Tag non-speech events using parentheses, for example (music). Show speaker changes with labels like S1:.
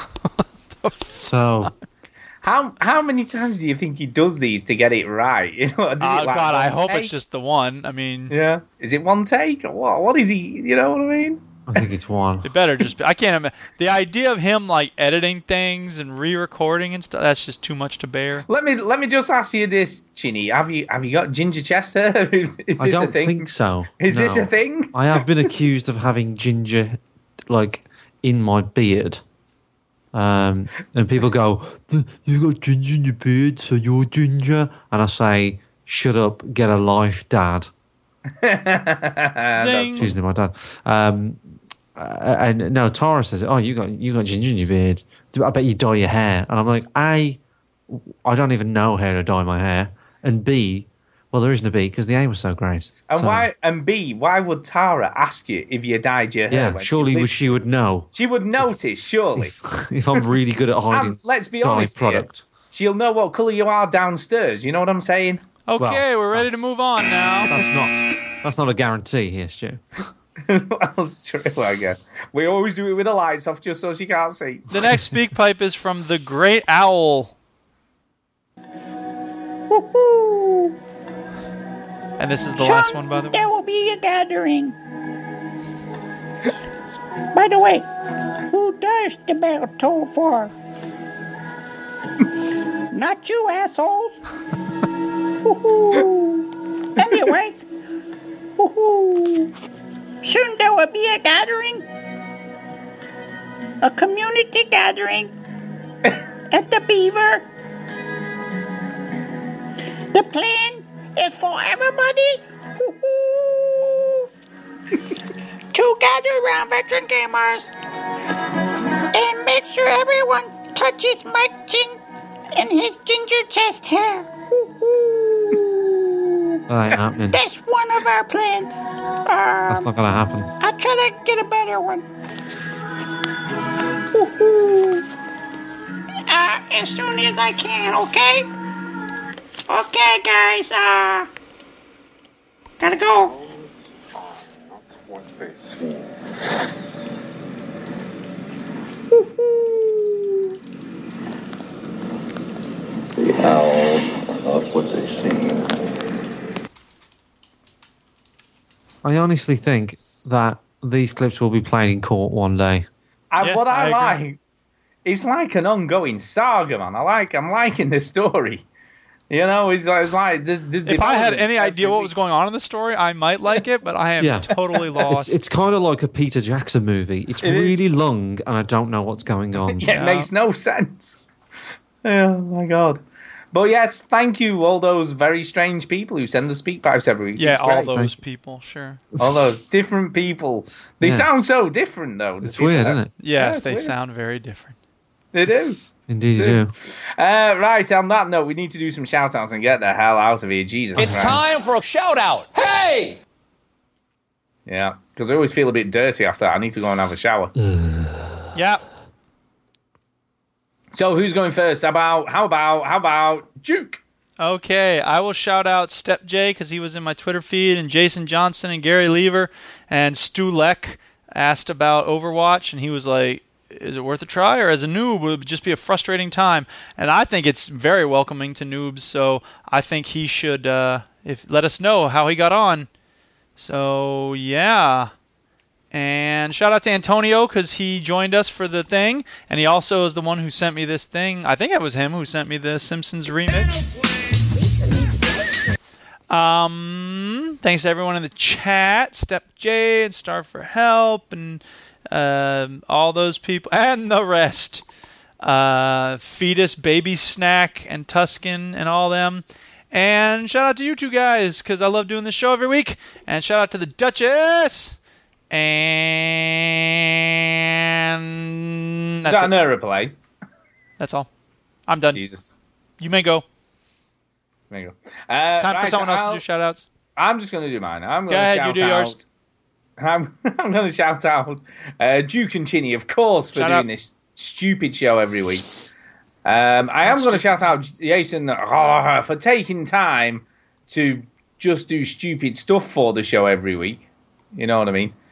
S1: So
S2: How how many times do you think he does these to get it right? (laughs) You know,
S3: Oh
S2: does it, like,
S3: God, I
S2: one
S3: hope
S2: take?
S3: it's just the one. I mean,
S2: yeah. Is it one take or what? What is he? You know what I mean?
S1: I think it's one.
S3: (laughs) it better just. Be, I can't imagine the idea of him like editing things and re-recording and stuff. That's just too much to bear.
S2: Let me let me just ask you this, Chinny. Have you have you got ginger chest hair? (laughs) Is this
S1: I don't
S2: a thing?
S1: think so.
S2: Is this a
S1: No.
S2: thing?
S1: I have been accused of having ginger, like, in my beard. Um, and people go, "Th- "You got ginger in your beard, so you're ginger." And I say, "Shut up, get a life, Dad."
S2: (laughs) That's
S3: Zing.
S2: true.
S1: Excuse me, my dad. Um, uh, and no, Tara says, "Oh, you got you got ginger in your beard. Do- I bet you dye your hair." And I'm like, a, I don't even know how to dye my hair, and b, Well, there isn't a B because the A was so great.
S2: And
S1: So-
S2: why? And B, why would Tara ask you if you dyed your hair?
S1: Yeah,
S2: when she
S1: surely
S2: lived?
S1: would- she would know (laughs)
S2: She would notice, surely.
S1: if I'm really good at hiding.
S2: and Um, let's be
S1: dye
S2: honest, here,
S1: product.
S2: she'll know what colour you are downstairs. You know what I'm saying? (laughs)
S3: Okay, we're ready to move on now.
S1: That's not that's not a guarantee here, Stu.
S2: well, it's true, I guess. We always do it with the lights off just so she can't see.
S3: The next speak pipe is from the Great Owl. And this is the last one, by the way.
S4: There will be a gathering. By the way, who does the bell toll for? Not you assholes. Woohoo. anyway, woohoo. soon there will be a gathering, a community gathering at the Beaver. The plan is for everybody (laughs) woo-hoo, to gather around veteran gamers and make sure everyone touches Mike Chin and his ginger chest hair. (laughs)
S1: That ain't happening.
S4: That's one of our plans.
S1: That's
S4: Um,
S1: not gonna happen.
S4: I'll try to get a better one. Woo-hoo. Uh, as soon as I can, okay? Okay, guys, uh, gotta go.
S5: The owl of what they sing.
S1: I honestly think that these clips will be played in court one day.
S2: And
S3: Yeah,
S2: what I,
S3: I
S2: like, it's like an ongoing saga, man. I like, I'm liking this story. You know, it's, like- it's like this. this
S3: If I had any
S2: developments every
S3: idea what
S2: week.
S3: was going on in the story, I might like it, but I am
S1: Yeah.
S2: (laughs)
S3: totally
S1: It's,
S3: lost.
S1: it's kind of like a Peter Jackson movie. It's
S3: It is.
S1: really long, and I don't know what's
S2: (laughs)
S1: going on.
S2: Yeah, it makes no sense. Oh my god. But yes, thank you all those very strange people who send the speak pipes every week.
S3: yeah,
S2: It's
S3: all
S2: great.
S3: those people, sure.
S2: all those different people. They
S1: Yeah.
S2: sound so different though. the
S1: It's weird,
S2: people.
S1: isn't it?
S2: Yeah,
S3: Yes,
S2: it's
S3: they
S2: weird.
S3: sound very different.
S2: They do.
S1: Indeed, you do.
S2: Uh, right, on that note, we need to do some shout outs and get the hell out of here. Jesus Christ.
S6: for a shout out. Hey!
S2: Yeah, because I always feel a bit dirty after that. I need to go and have a shower.
S3: Yep.
S2: So who's going first? How about, how about, how about Duke?
S3: Okay, I will shout out Step J because he was in my Twitter feed, and Jason Johnson and Gary Lever and Stu Leck asked about Overwatch, and he was like, "Is it worth a try, or as a noob, would it just be a frustrating time?" And I think it's very welcoming to noobs, so I think he should uh, if let us know how he got on. So yeah. And shout out to Antonio because he joined us for the thing, and he also is the one who sent me this thing. I think it was him who sent me the Simpsons remix. Um, thanks to everyone in the chat, Step J and Star for help, and um all those people, (laughs) and the rest. Uh, Fetus, Baby Snack, and Tuscan, and all them. And shout out to you two guys because I love doing this show every week. And shout out to the Duchess. And
S2: Is
S3: that's
S2: that an
S3: it.
S2: aeroplane?
S3: That's all. I'm done.
S2: Jesus.
S3: You may go.
S2: There you go. Uh,
S3: Time for
S2: right,
S3: someone else to
S2: I'll-
S3: do shout outs.
S2: I'm just going to do mine. I'm
S3: Go
S2: going
S3: ahead,
S2: to
S3: you
S2: shout
S3: do
S2: out.
S3: yours.
S2: I'm, (laughs) I'm going to shout out uh, Duke and Chinny, of course, for
S3: Shout
S2: doing
S3: out.
S2: this stupid show every week. Um, I am going to shout out Jason Rohrer for taking time to just do stupid stuff for the show every week. You know what I mean?